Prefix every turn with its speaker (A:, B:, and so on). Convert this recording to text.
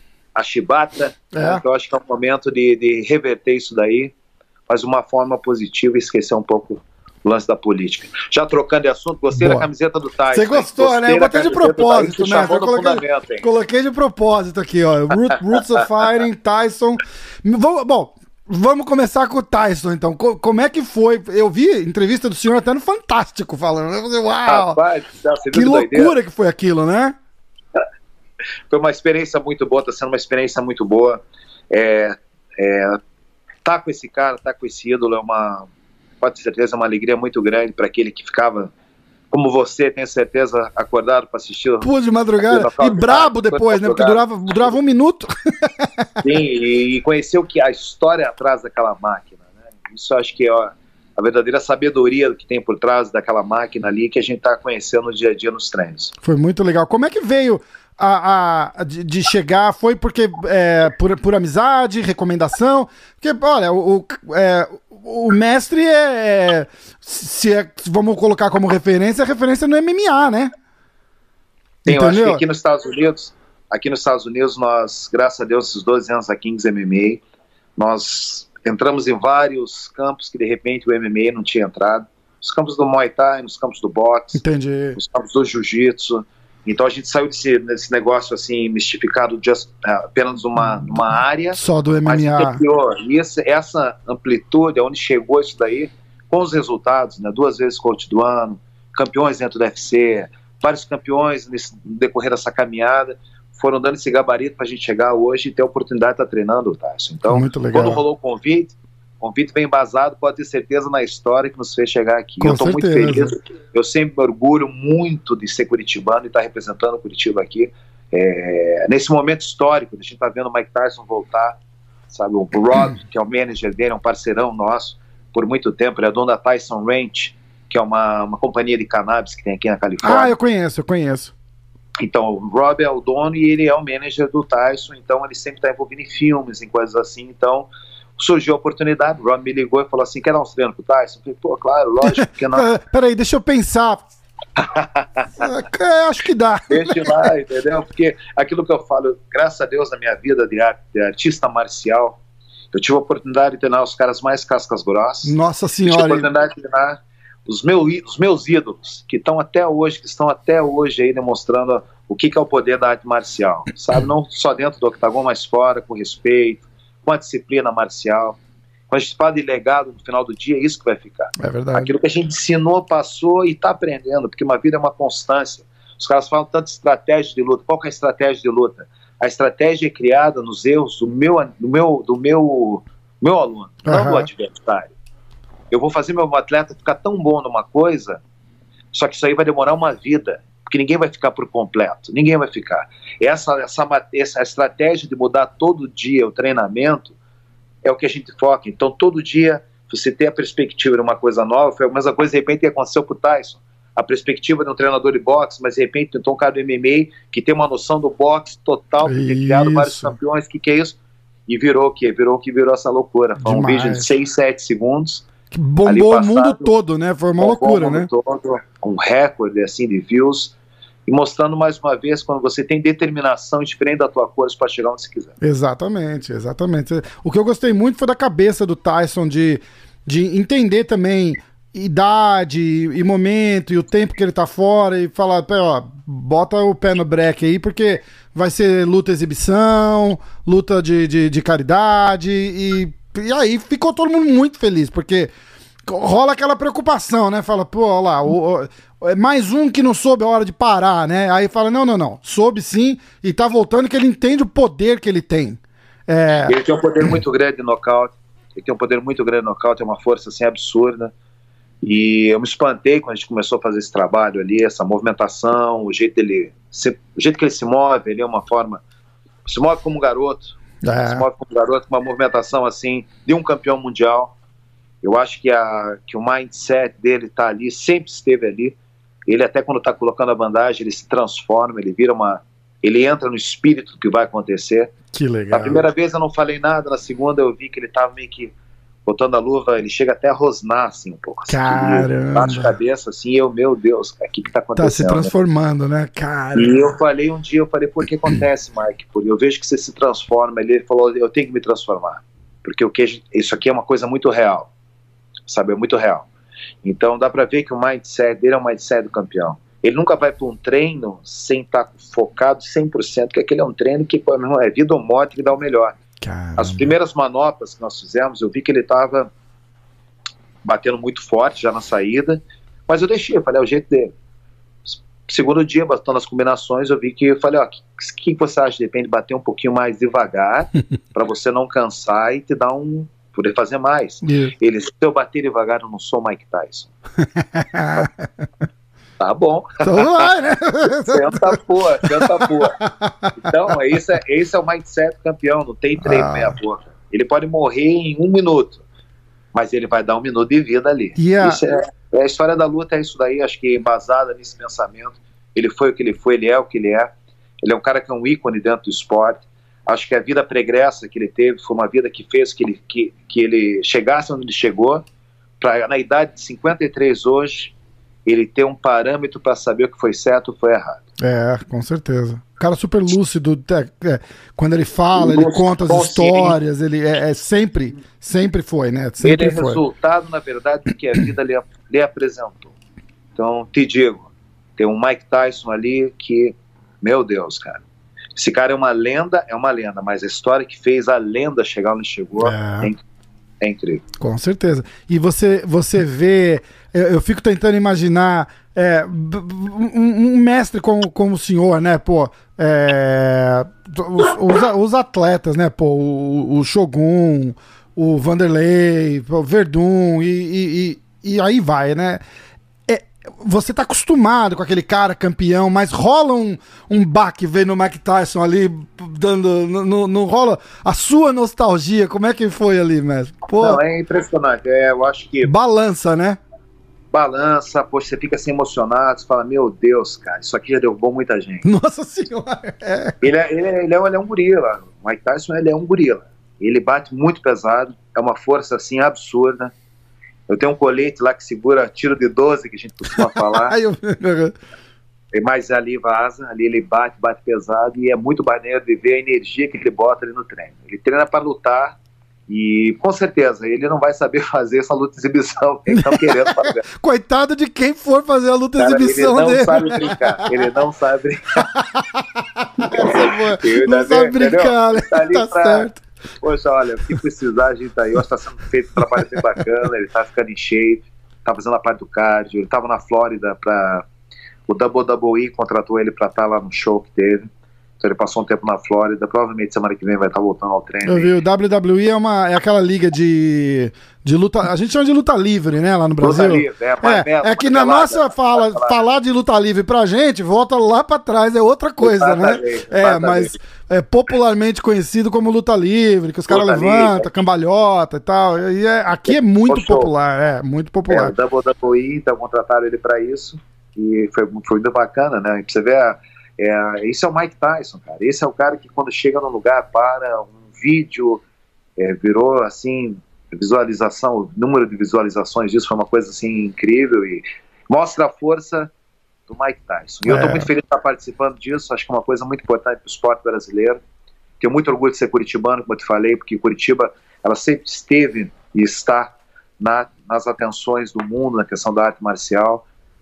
A: a chibata, é. né, eu acho que é um momento de, de reverter isso daí, mas de uma forma positiva e esquecer um pouco o lance da política. Já trocando de assunto, gostei Boa. da camiseta do Tyson.
B: Você gostou, né? Eu botei de propósito, né? Eu coloquei, coloquei, de propósito aqui, ó. Roots of Fighting, Tyson. Bom, Vamos começar com o Tyson, então. Como é que foi? Eu vi entrevista do senhor até no Fantástico falando. Uau! Rapaz, que loucura doideira. que foi aquilo, né?
A: Foi uma experiência muito boa, tá sendo uma experiência muito boa. É, é, tá com esse cara, tá com esse ídolo, é uma, pode ter certeza, uma alegria muito grande para aquele que ficava, como você, tenho certeza, acordado para assistir.
B: Pô, de madrugada. E brabo depois, né? Porque durava, durava um minuto.
A: Sim, e, conhecer o que a história atrás daquela máquina. Né? Isso acho que é a verdadeira sabedoria que tem por trás daquela máquina ali que a gente está conhecendo no dia a dia nos treinos.
B: Foi muito legal. Como é que veio a, a de, de, chegar? Foi porque é, por, por amizade, recomendação? Porque, olha, o, o, é, o mestre é, é, se é. Vamos colocar como referência, a referência no MMA, né?
A: Sim, eu acho que aqui nos Estados Unidos, aqui nos Estados Unidos, nós, graças a Deus, esses 12 anos da Kings MMA, nós entramos em vários campos que de repente o MMA não tinha entrado. Nos campos do Muay Thai, nos campos do boxe,
B: Entendi.
A: nos campos do Jiu-Jitsu. Então a gente saiu desse, desse negócio assim, mistificado just, uh, apenas uma, uma área.
B: Só do MMA.
A: e esse, essa amplitude, onde chegou isso daí, com os resultados, né? Duas vezes coach do ano, campeões dentro do UFC, vários campeões nesse, no decorrer dessa caminhada, foram dando esse gabarito para a gente chegar hoje e ter a oportunidade de estar tá treinando, Tássio. Então, quando rolou o convite, convite bem embasado, pode ter certeza na história que nos fez chegar aqui.
B: Com eu estou muito feliz.
A: Eu sempre me orgulho muito de ser curitibano e estar representando Curitiba aqui. É, nesse momento histórico, a gente está vendo o Mike Tyson voltar, sabe? O Rod, que é o manager dele, é um parceirão nosso por muito tempo. Ele é dono da Tyson Ranch, que é uma, uma companhia de cannabis que tem aqui na Califórnia.
B: Ah, eu conheço, eu conheço.
A: Então, o Rob é o dono e ele é o manager do Tyson, então ele sempre está envolvido em filmes, em coisas assim. Então, surgiu a oportunidade, o Ron me ligou e falou assim, quer dar uns treinos pro Tyson? Eu falei, pô, claro, lógico, porque não...
B: Peraí, deixa eu pensar. é, acho que dá.
A: Deixa lá, entendeu? Porque aquilo que eu falo, graças a Deus na minha vida de, arte, de artista marcial, eu tive a oportunidade de treinar os caras mais cascas grossas.
B: Nossa senhora. Eu tive a oportunidade de
A: treinar os, meu, os meus ídolos, que estão até hoje, que estão até hoje aí demonstrando o que, que é o poder da arte marcial, sabe? Não só dentro do octagon, mas fora, com respeito, com a disciplina marcial. Quando a gente fala de legado no final do dia, é isso que vai ficar.
B: É verdade.
A: Aquilo que a gente ensinou, passou e está aprendendo, porque uma vida é uma constância. Os caras falam tanto de estratégia de luta. Qual é a estratégia de luta? A estratégia é criada nos erros do meu, do meu, do meu, meu aluno, uhum. não do adversário. Eu vou fazer meu atleta ficar tão bom numa coisa, só que isso aí vai demorar uma vida. Porque ninguém vai ficar por completo, ninguém vai ficar. Essa, essa, essa estratégia de mudar todo dia o treinamento é o que a gente foca. Então, todo dia você ter a perspectiva de uma coisa nova, foi a mesma coisa de repente que aconteceu com o Tyson. A perspectiva de um treinador de boxe, mas de repente tentou um cara do MMA que tem uma noção do boxe total, que tem criado vários campeões, o que, que é isso? E virou o quê? Virou o que virou essa loucura. Foi Demais. um vídeo de 6, 7 segundos.
B: Que bombou passado, o mundo todo, né? Foi uma loucura, né?
A: Todo, um recorde assim de views e mostrando mais uma vez quando você tem determinação e diferente da tua cor para chegar onde você quiser.
B: Exatamente, exatamente. O que eu gostei muito foi da cabeça do Tyson de, de entender também idade e momento e o tempo que ele tá fora e falar, ó, bota o pé no break aí porque vai ser luta exibição, luta de, de, de caridade e, e aí ficou todo mundo muito feliz porque rola aquela preocupação, né? Fala, pô, olha lá, o, mais um que não soube a hora de parar, né? Aí fala, não, não, não, soube sim e tá voltando que ele entende o poder que ele tem.
A: É... Ele tem um poder muito grande de nocaute, ele tem um poder muito grande de nocaute, é uma força assim absurda. E eu me espantei quando a gente começou a fazer esse trabalho ali, essa movimentação, o jeito dele, se, o jeito que ele se move, ele é uma forma, se move como um garoto, é. se move como um garoto com uma movimentação assim de um campeão mundial. Eu acho que, a, que o mindset dele está ali, sempre esteve ali. Ele até quando está colocando a bandagem, ele se transforma, ele vira uma, ele entra no espírito do que vai acontecer.
B: Que legal.
A: A primeira vez eu não falei nada, na segunda eu vi que ele estava meio que botando a luva, ele chega até a rosnar assim um pouco. Assim,
B: Caramba.
A: Bate cabeça assim, eu, meu Deus, o que que tá acontecendo?
B: Tá se transformando, né, cara?
A: E eu falei um dia, eu falei, por que acontece, Mike? Porque eu vejo que você se transforma. Ele falou, eu tenho que me transformar. Porque o que isso aqui é uma coisa muito real sabe? É muito real. Então dá para ver que o mindset dele é o mindset do campeão. Ele nunca vai para um treino sem estar tá focado 100%, porque aquele é um treino que não é vida ou morte que dá o melhor. Caramba. As primeiras manoplas que nós fizemos, eu vi que ele estava batendo muito forte já na saída, mas eu deixei, eu falei, é o jeito dele. Segundo dia, bastando as combinações, eu vi que eu falei, ó, o que, que, você acha? Depende de bater um pouquinho mais devagar, para você não cansar e te dar um, poder fazer mais. Yeah. Ele, se eu bater devagar, eu não sou Mike Tyson. tá bom. Então vai, né? senta porra, senta porra. Então, esse é, esse é o mindset campeão, não tem treino ah. meia boca. Ele pode morrer em um minuto, mas ele vai dar um minuto de vida ali. Yeah. Isso é, é, a história da luta, é isso daí, acho que embasada nesse pensamento. Ele foi o que ele foi, ele é o que ele é. Ele é um cara que é um ícone dentro do esporte. Acho que a vida pregressa que ele teve foi uma vida que fez que ele, que, que ele chegasse onde ele chegou. Pra, na idade de 53 hoje, ele ter um parâmetro para saber o que foi certo ou foi errado.
B: É, com certeza. Cara super lúcido, é, é, quando ele fala, ele conta as histórias, ele é, é, sempre, sempre foi, né? Sempre
A: ele é foi. resultado, na verdade, do que a vida lhe, lhe apresentou. Então, te digo, tem um Mike Tyson ali que, meu Deus, cara, esse cara é uma lenda, é uma lenda, mas a história que fez a lenda chegar onde chegou é, é, é incrível.
B: Com certeza. E você, você vê, eu, eu fico tentando imaginar é, um, um, mestre como, como o senhor, né, pô, é, os, os, os, atletas, né, pô, o, o Shogun, o Vanderlei, o Verdun e, e, e, e aí vai, né? Você tá acostumado com aquele cara campeão, mas rola um, um baque vendo o Mike Tyson ali dando. Não, não rola a sua nostalgia? Como é que foi ali, mesmo?
A: Pô, não, é impressionante. É, eu acho que.
B: Balança, né?
A: Balança, pô, você fica assim emocionado, você fala, meu Deus, cara, isso aqui já derrubou muita gente.
B: Nossa senhora!
A: É. Ele, é, ele, é, ele, é, ele é um gorila. O Mike Tyson ele é um gorila. Ele bate muito pesado, é uma força assim absurda eu tenho um colete lá que segura tiro de 12, que a gente costuma falar. Mas ali vaza, ali ele bate, bate pesado e é muito maneiro de ver a energia que ele bota ali no treino. Ele treina para lutar e com certeza ele não vai saber fazer essa luta exibição que estão querendo fazer.
B: Coitado de quem for fazer a luta de exibição
A: ele
B: dele.
A: Ele não sabe brincar, ele não sabe brincar.
B: não sabe brincar, né? tá, tá pra... certo.
A: Poxa, olha, se precisar, a gente tá aí. Hoje está sendo feito um trabalho bem bacana, ele tá ficando em shape, tá fazendo a parte do cardio, ele tava na Flórida para o WWE contratou ele para estar tá lá no show que teve. Então ele passou um tempo na Flórida, provavelmente semana que vem vai estar voltando ao treino.
B: Eu vi, o WWE é, uma, é aquela liga de, de luta, a gente chama de luta livre, né, lá no Brasil. Luta livre, é. É, é que na nossa fala, falar de luta livre pra gente, volta lá pra trás, é outra coisa, né? É, mas é popularmente conhecido como luta livre, que os caras levantam, cambalhota e tal. E é, aqui é muito popular, é, muito popular.
A: É, o WWE, então contrataram ele pra isso, e foi, foi muito bacana, né? Pra você ver a é, esse é o Mike Tyson, cara. Esse é o cara que quando chega no lugar para um vídeo, é, virou assim, visualização, o número de visualizações disso foi uma coisa assim incrível e mostra a força do Mike Tyson. E é. eu estou muito feliz de estar participando disso, acho que é uma coisa muito importante para o esporte brasileiro. Tenho muito orgulho de ser curitibano, como eu te falei, porque Curitiba ela sempre esteve e está na, nas atenções do mundo na questão da arte marcial.